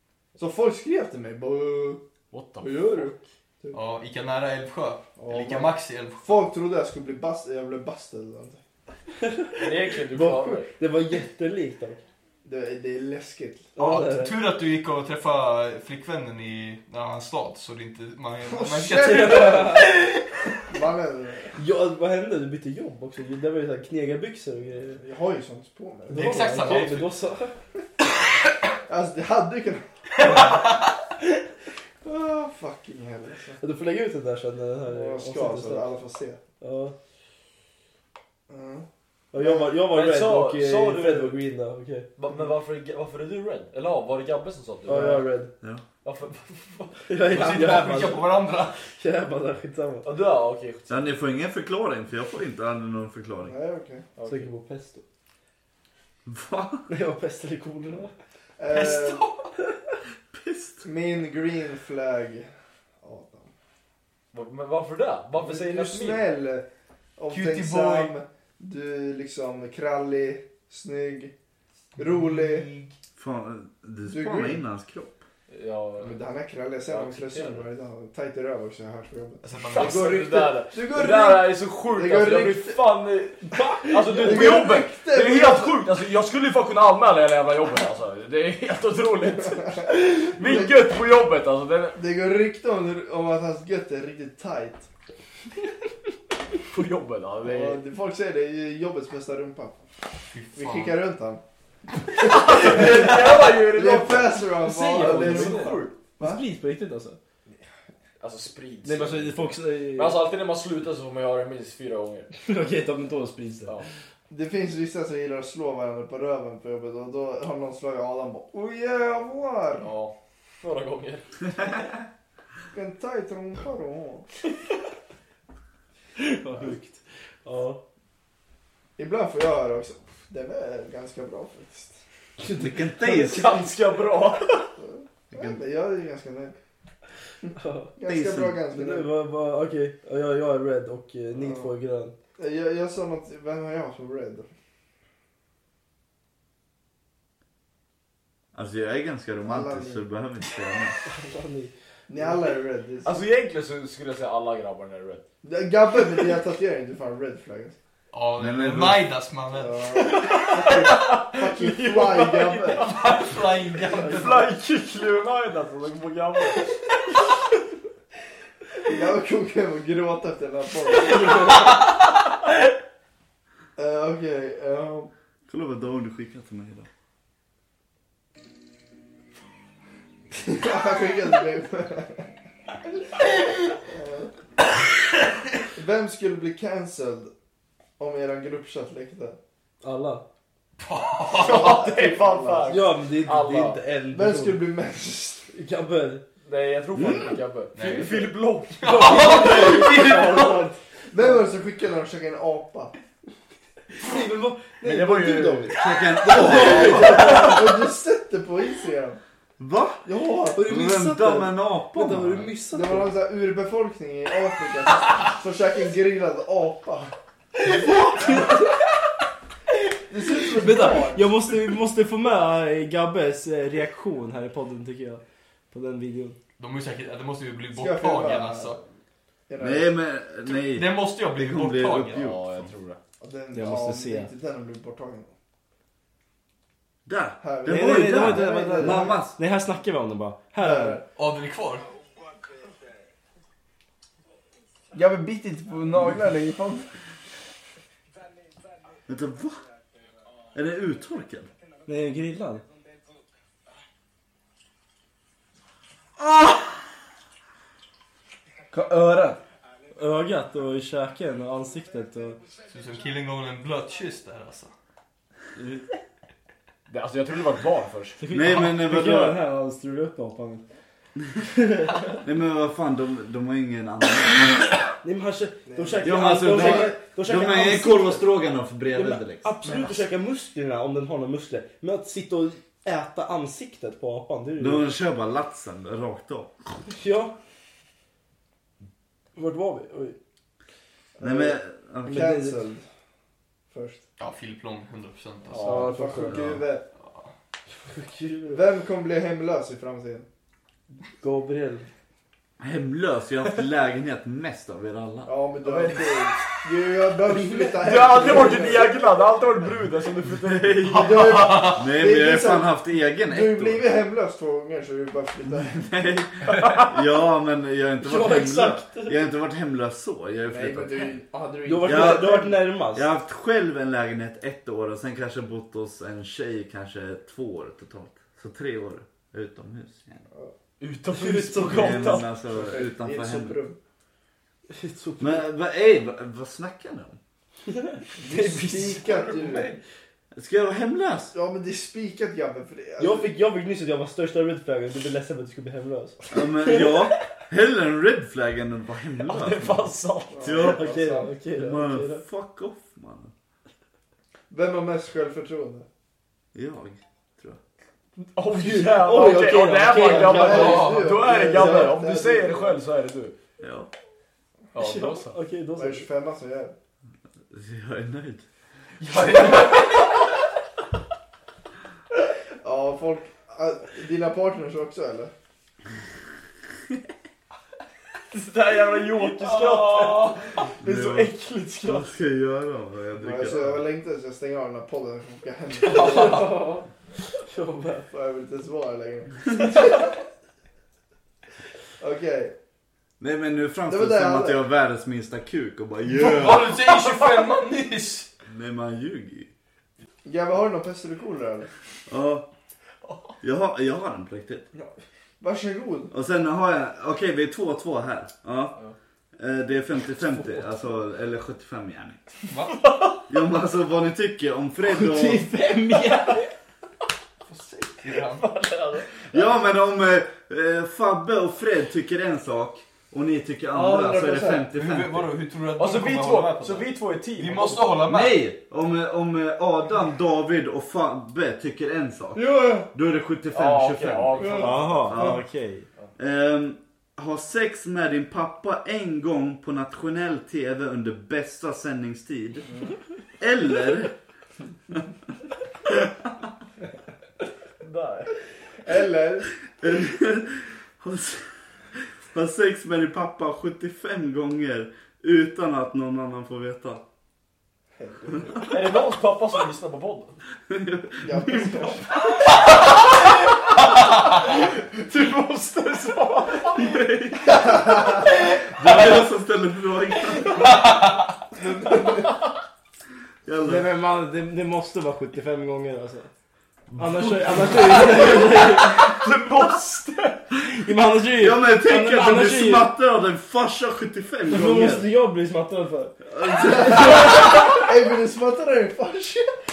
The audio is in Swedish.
Så folk skrev till mig bara "Äh, What the Vad gör du? Ja, gick jag nära Älvsjö? Ja, Eller gick men- jag max i Älvsjö? Folk trodde jag skulle bli bast, jag blev bastad eller någonting. Men egentligen, du Vad klarar dig. Det var jättelikt dock. Det, det är läskigt. Ja, det Ja, är det. tur att du gick och träffade flickvännen i en annan stad så det inte... Man, typ man Åh, ska shit! Mannen, Ja, vad hände? Du bytte jobb också. Det var ju såhär knegarbyxor och grejer. jag har ju sånt på mig. Det är exakt samma Ja, men då så. Alltså det hade ju kunnat... ah, fucking hell alltså. Ja, Du får lägga ut den där sen när den här Jag ska avsnittet alltså, släpps. alla får se. Ja. Mm. Ja, jag var, jag var Men red sa- och eh, sa du- Fred var green då. Okej. Va- Men varför, är- varför är du rädd? Eller ja, var det Gabbe som sa att du Ja, var jag är rädd? red. Varför? Jag är sitta jag och är skicka bara- på varandra. jag är bara där, skitsamma. Ja, du är okej. Ja, ni får ingen förklaring för jag får inte aldrig någon förklaring. Nej, okej. Jag okej. Söker på pesto. Va? Nej, jag var pest eller kolera. Eh, Pist. min green flag. Adam. Var- Men varför det? Varför säger du ni är att min? snäll, Cutie omtänksam, du är liksom krallig, snygg, rolig. Fan, du Du är spanar green. in hans kropp. Ja, Men han är krallig, jag ser Jag honom klösa accepterar varje dag. Tajt i röv också, jag hörs på jobbet. Jag sätter mig. alltså, går det rykte- där. Du går Det runt där är så Det sjukt går alltså, jag blir riktigt- fan... eh, Alltså du, Det på går jobbet! Det är helt sjukt! Alltså jag skulle ju fan kunna anmäla hela jävla jobbet alltså. Det är helt otroligt. Mitt gött på jobbet alltså. Den, Det går rykte om, om att hans gött är riktigt tight. på jobbet alltså. Det är... Och folk säger det är jobbets bästa rumpa. Fy Vi fan. skickar runt han. Jävla djur i Det är loppet. pass around Säger bara. de Det är det? så sjukt. Det Va? sprids på riktigt alltså? Alltså sprids. Nej men alltså folk... Men alltså alltid när man slutar så får man göra det minst fyra gånger. Okej, då- men då sprids det. Ja. Det finns vissa som gillar att slå varandra på röven på jobbet och då har någon slagit Adam bara Åh jävlar! ja. Några gånger. Vilken tight rumpa du har. Vad sjukt. Ja. Ibland får jag höra också. Den är ganska bra faktiskt. Vilken taste. Ganska bra. Ja, men jag är ju ganska nöjd. Ganska Decent. bra, ganska Men nu, nöjd. vad, vad, okej. Ja, Jag, jag är red och eh, ni Ja. två är grön. Jag, jag sa något, vem har jag som red? Alltså jag är ganska romantisk så du behöver inte säga något. Alla ni. Ni alla är red. Det är så- Alltså egentligen så skulle jag säga alla grabbar när det är rätt. Gabbe med dina tatueringar, du är fan red flag. alltså. Ja, Nej, men- Midas mannen. Ja. Fucking- Fucking fly Gabbe. Flying Gabbe. Flykick United alltså. De går gamla. Jag kommer hem och gråta efter den här podden. Eh, Okej, ehm, Kolla vad dagen du skickat till mig idag. han skickade till mig. Eh, Vem skulle bli cancelled om eran gruppchatt läckte? Alla. Ja det är fan fan. Ja men det är inte, det är Alla. inte en Vem person. skulle bli mest? Gabbe. Nej jag tror fan inte på Gabbe. Nej. Filip Block. Vem var det som skickade när de käkade en apa? Nej men vad... Men det var Du ju... David. Vilken... Har du sett det på Instagram? Va? Ja! Har du missat Vem med det? en apa? Vänta, har du man? missat Det var det? någon sån här urbefolkning i Afrika som- som käkade en grillad apa. Det ser ut som ett Vänta, barn. jag måste, vi måste få med eh, Gabbes eh, reaktion här i podden tycker jag. På den videon. De, är ju säkert, de måste ju bli Ska jag borttagen filma? alltså. Nej men nej. Det måste ju ha blivit Det kommer bli borttagen. uppgjort. Ja jag tror det. Den, Jag måste se. ja, men det är Inte den har blivit borttagen. Där! Här. Den Nej, var ju nej, det var inte- där! det var inte- det var- Mammas! Nej här snackar vi om den bara. Här är den. Ja, den är kvar. Jag vill bit inte på naglarna längre fram. Vänta va? Är den uttorkad? Nej grillan. Örat. Ögat och käken och ansiktet och... Ser ut som killen gav en blötkyss där alltså. det. Alltså jag trodde det var ett barn först. Nej men nej, Vi kan göra den vadå? här och strula upp apan. Nej men vad fan de, de har ingen annan. Nej men han kä- de käkar Ja, men all- alltså, de de- käkar- de De käkar har ingen ansiktet. korv och stroganoff Ja, bredvid men liksom. Absolut att käka musklerna om den har några muskler. Men att sitta och äta ansiktet på apan, det är ju... De kör bara latsen rakt av. Ja. Vart var vi? Oj. Nej men okej. Cancelled. Först. Ja, Filip Long 100% alltså. Ja, Fan, sjuk i huvudet. Kul. Vem kommer bli hemlös i framtiden? Gabriel. Hemlös, jag har haft lägenhet mest av er alla. Ja men du har inte... Jo, Jag behöver flytta hem. Du har aldrig varit din egna, du har alltid varit bruden som du flyttade in. Du har- Nej Det är men jag har liksom- fan haft egen Du har ju ett år. blivit hemlös två gånger så du bara flytta hem. Nej. Ja men jag har inte varit Ja, hemlös. exakt. Jag har inte varit hemlös så. Jag har Nej men flyttat hem. du... Hade du Du har varit, inte... Ja. du har varit närmast. Jag har haft själv en lägenhet ett år och sen kanske bott hos en tjej kanske två år totalt. Så tre år utomhus. Utomhus på Nej, men gatan. alltså utanför I ett hemmet. soprum. Men vad, ey, vad, vad snackar ni om? Det är spikat du. Ska jag vara hemlös? Ja men det är spikat grabben för det. Jag fick, jag fick nyss att jag var största redflaggen så jag blev ledsen för att du skulle bli hemlös. Ja, men, ja. hellre en red flag än att vara Ja, hemlös. det är fan sant. Ja, Alltså, Okej då, alltså. okej då. man, okej då. fuck off mannen. Vem har mest självförtroende? Jag. Åh oh, Oj, jävlar. Okej, okej, ja, det här okej, var en ja, gabbe. det är Ja, du. Då är Ja, det gabbe. det Om är du säger du. det själv så är det du. Ja, Ja, då så. Okej, då Vad är så. 25 som gör? jag är nöjd. Ja folk... ah, Dina partners också eller? Det där jävla jokerskrattet. Det är så Ja. äckligt skratt. Vad ska jag göra om jag dricker Alltså, jag öl? längtar tills jag stänger av den här podden och åka hem. jag Jag vill inte ens vara här längre. Okej. Nej men nu framstår Det det var det som jag att hade. jag har världens minsta kuk och bara yeah. Vad du säger 25 nyss! Nej man ljuger ju. Grabbar, har du någon pest eller kolera eller? Ja. Jag har, jag har den på riktigt. Varsågod. Och sen har jag, okej vi är 2-2 här. Ja. Eh, Det är 50-50, alltså, eller 75 gärning. Va? Ja men alltså vad ni tycker om Fred och... Ibland. Ja men om eh, eh, Fabbe och Fred tycker en sak och ni tycker andra så är det Hur, 50-50. vadå, hur tror du att Alltså de vi kommer hålla två, med på så det? vi två är team. Vi måste hålla med. Nej! Om, eh, om eh, Adam, David och Fabbe tycker en sak Jo, jo. då är det 75-25. Ja, okej, ja, fan. Ja. Jaha, okej. Ehm, ha sex med din pappa en gång på nationell tv under bästa sändningstid. Mm. Eller, Där. Eller? eller ha, s- ha sex med din pappa 75 gånger utan att någon annan får veta. Är det någons pappa som lyssnar på podden? Ja, Det är jag som ställer frågan. Nej Jävlar. men man, det, det måste vara 75 gånger alltså. Annars, är- annars är det Du måste! ju... Men annars är det ju... Ja men tänk annars- att du annars är blir ju- smattad av din farsa 75 Vad måste gånger. jag bli smattad för? Ey, vill du smatta din farsa?